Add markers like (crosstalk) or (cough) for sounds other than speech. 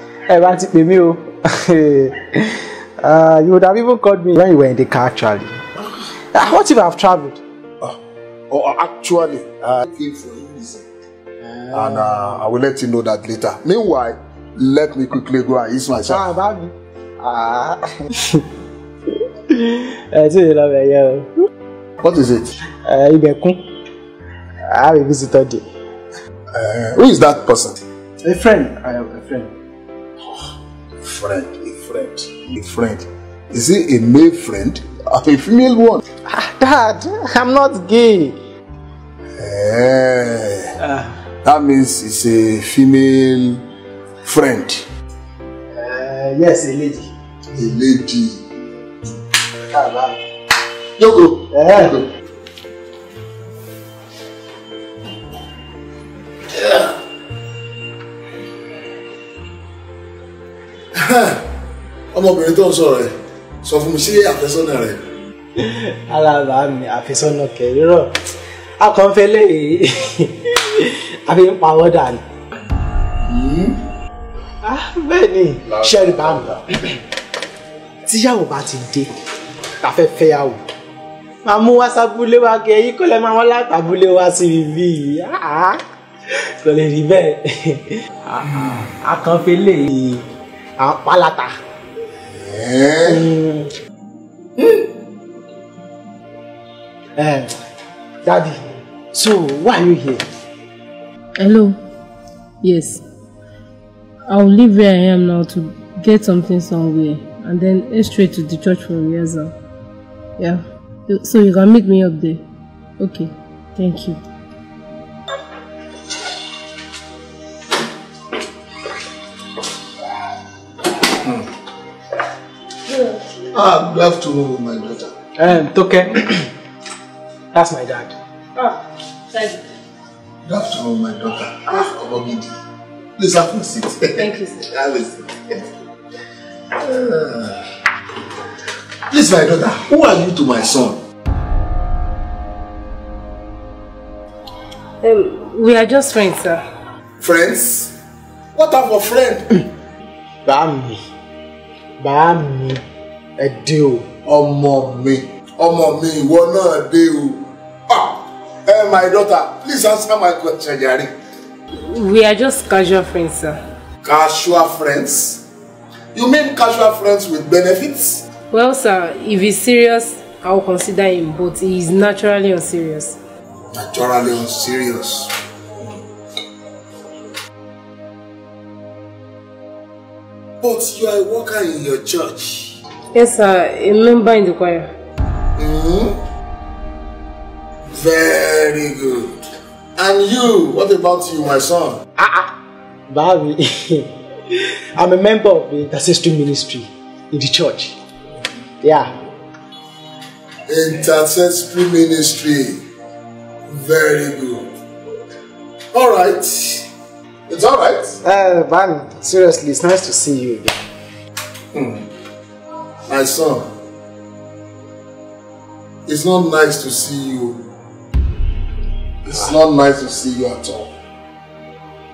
Ẹ bá ti pè mí o. (laughs) uh, you would have even called me when you were in the car actually. Ah, what if I've traveled? Oh, actually, I came for a reason. And uh, I will let you know that later. Meanwhile, let me quickly go and ease myself. Ah, báàmì. Ah. Ì lọ bẹ̀ yẹ o. What is it? Ẹ ibẹ̀ kún. I have a visitor day. Uh, who is that person? A friend. I a friend. Is he a male friend or a female one? Ah, Dad, I'm not gay. Eh, that means it's a female friend. Uh, yes, a lady. A lady. Ah, báàmì. Yoko. Ọmọbìnrin tó ń sọ̀rọ̀ ẹ̀ sọ fún mi ṣé àfẹ́sọ́nà rẹ̀? (laughs) Alábà mi àfisọ́nà kẹrìírọ̀ akọ̀ǹfẹ́ lẹ́yìn àfi (laughs) ń pa wọ́dà ni. Ah, bẹ́ẹ̀ ni ṣẹ́rí bá mi? Tíyàwó bá ti dé ta fẹ́ fẹ́yàwó máa mú wá sábúlé wá kẹ yí kò lè máa wọ́n látàbúlé wá sí ibi yìí. Ah, kò lè rí bẹ́ẹ̀. (laughs) Akọ̀ǹfẹ́ lẹ́yìn àwọn pálátà. Mm. Eh, Daddy, so why are you here? Hello. Yes. I'll leave where I am now to get something somewhere and then head straight to the church for rehearsal. Yeah. So you can meet me up there. Okay. Thank you. Ah good afternoon my daughter. Um, Toke, that's my dad. Ah, thank you. good afternoon my daughter. Ah. Please have a seat. Thank you, sir. (laughs) have a seat. Ah. please my daughter who are you to my son? Um, we are just friends, sir. friends? What type of friend Bàámi, bàámi, ẹ dé o. ọmọ mi ọmọ mi ìwọ náà dé o ah eh, my daughter please answer my question jare We are just casual friends, sir. casual friends you mean casual friends with benefits Well, sir, if he's serious, I will consider him, but he is naturally unserious. naturally unserious. But you are a worker in your church. Yes, sir, a member in the choir. hmm Very good. And you, what about you, my son? Bàámi, (laughs) I'm a member of the intercessory ministry in the church. Yeah. Intercessory ministry. Very good. All right. It's all right. Uh, Bàámi, seriously, it's nice to see you again. My son, it's not nice to see you. It's not nice to see you at all.